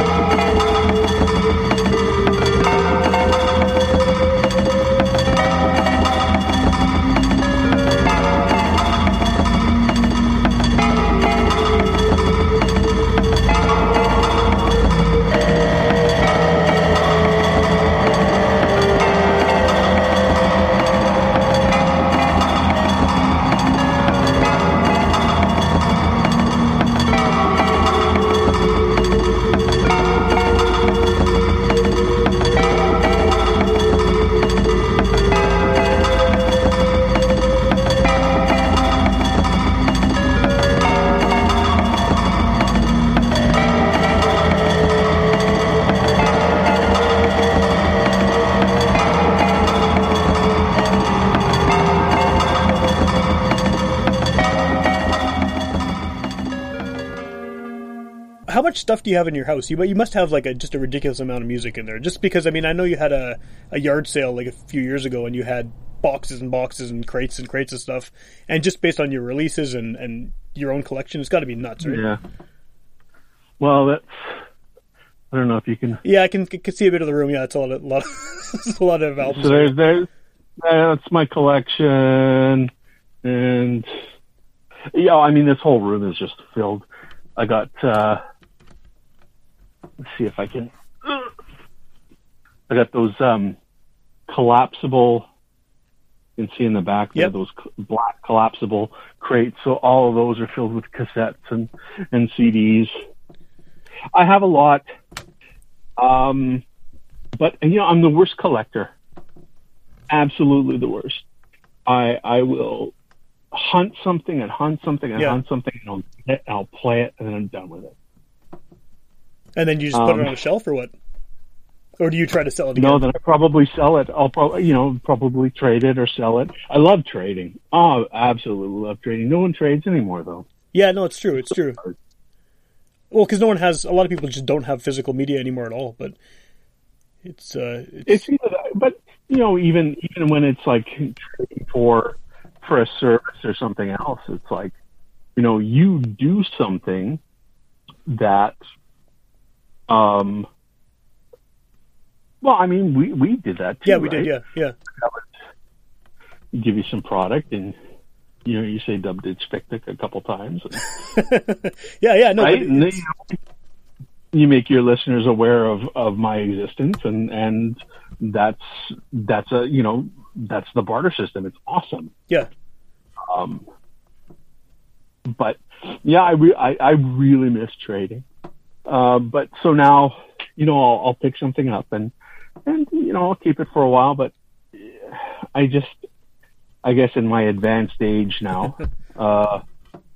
Stuff do you have in your house? You you must have like a just a ridiculous amount of music in there. Just because I mean I know you had a, a yard sale like a few years ago and you had boxes and boxes and crates and crates of stuff. And just based on your releases and, and your own collection, it's got to be nuts, right? Yeah. Well, that's. I don't know if you can. Yeah, I can, can see a bit of the room. Yeah, it's a lot of lot of, a lot of albums. So there's there's that's my collection, and yeah, I mean this whole room is just filled. I got. uh Let's see if I can. I got those um collapsible. You can see in the back there Yep. those black collapsible crates. So all of those are filled with cassettes and and CDs. I have a lot. Um, but you know, I'm the worst collector. Absolutely the worst. I I will hunt something and hunt something and Yeah. hunt something and I'll, and I'll play it and then I'm done with it. And then you just put it um, on a shelf or what? Or do you try to sell it again? No, then I probably sell it. I'll probably, you know, probably trade it or sell it. I love trading. Oh, absolutely love trading. No one trades anymore, though. Yeah, no, it's true. It's true. Well, because no one has. A lot of people just don't have physical media anymore at all. But it's uh, it's, It's but you know, even even when it's like trading for for a service or something else, it's like, you know, you do something that, um, well, I mean, we we did that too. yeah, we did. Yeah, yeah. give you some product and you know you say Dub Ditch Picnic a couple times and, Yeah, yeah. No, right then, you, know, you make your listeners aware of of my existence and and that's that's a you know that's the barter system it's awesome yeah, um but yeah i re- I, I really miss trading uh, but so now you know I'll, I'll pick something up and and you know I'll keep it for a while but I just I guess in my advanced age now uh